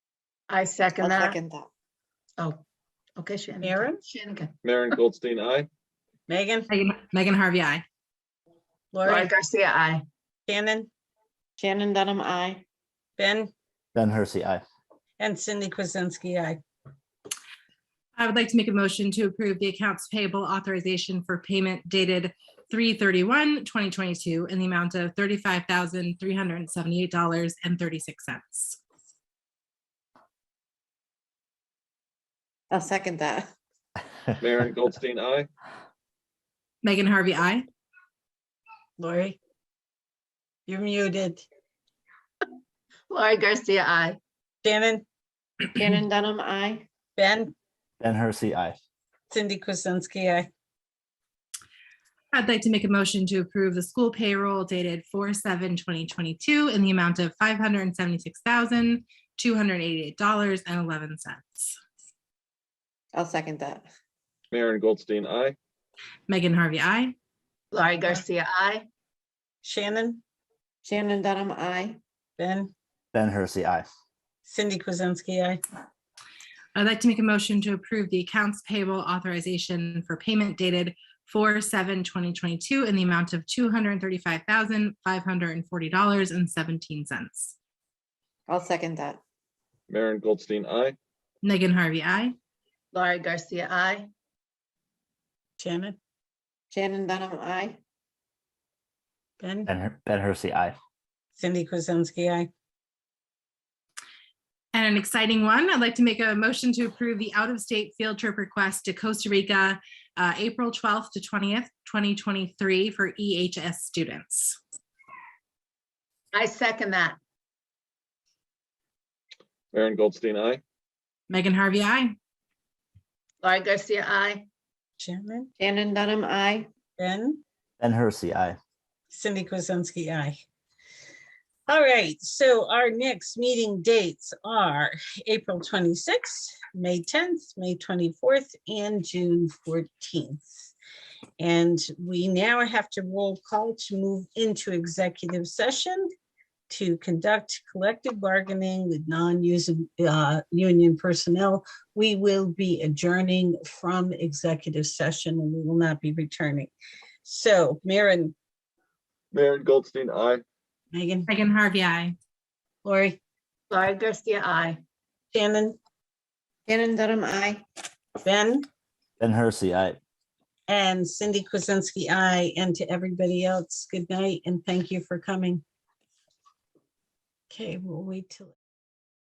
I second I'll that. second that. Oh, okay, Shannon. Maren? Shannigan. Maren Goldstein, aye. Megan, Megan Harvey, I. Lori Lori, Garcia, I. Shannon, Shannon Dunham, I. Ben, Ben Hersey, aye. and Cindy Kuzensky, aye. I would like to make a motion to approve the accounts payable authorization for payment dated 2022 in the amount of thirty-five thousand, three hundred and seventy-eight dollars and thirty-six cents. I'll second that. Maren Goldstein, aye. Megan Harvey, I. Lori? You're muted. Lori Garcia, I. Shannon, Shannon Dunham, I. Ben, Ben Hersey, aye. Cindy Kuzensky, aye. I'd like to make a motion to approve the school payroll dated 4/7/2022 in the amount of five hundred and seventy-six thousand, two hundred and eighty-eight dollars and eleven cents. I'll second that. Maren Goldstein, aye. Megan Harvey, I. Lori Garcia, I. Shannon, Shannon Dunham, I. Ben, Ben Hersey, aye. Cindy Kuzensky, aye. I'd like to make a motion to approve the accounts payable authorization for payment dated 4/7/2022 in the amount of two hundred and thirty-five thousand, five hundred and forty dollars and seventeen cents. I'll second that. Maren Goldstein, aye. Megan Harvey, I. Lori Garcia, I. Shannon, Shannon Dunham, I. Ben, Ben Her- Ben Hersey, aye. Cindy Kuzensky, aye. And an exciting one, I'd like to make a motion to approve the out-of-state field trip request to Costa Rica, uh, April twelfth to twentieth, twenty twenty-three for EHS students. I second that. Maren Goldstein, aye. Megan Harvey, I. Lori Garcia, I. Shannon, Shannon Dunham, I. Ben, Ben Hersey, aye. Cindy Kuzensky, aye. All right, so our next meeting dates are April 26th, May 10th, May 24th, and June 14th. And we now have to roll call to move into executive session to conduct collective bargaining with non-using, uh, union personnel. We will be adjourning from executive session and we will not be returning. So Maren, Maren Goldstein, aye. Megan, Megan Harvey, I. Lori, Lori Garcia, I. Shannon, Shannon Dunham, I. Ben, Ben Hersey, aye. and Cindy Kuzensky, I, and to everybody else, good night and thank you for coming. Okay, we'll wait till.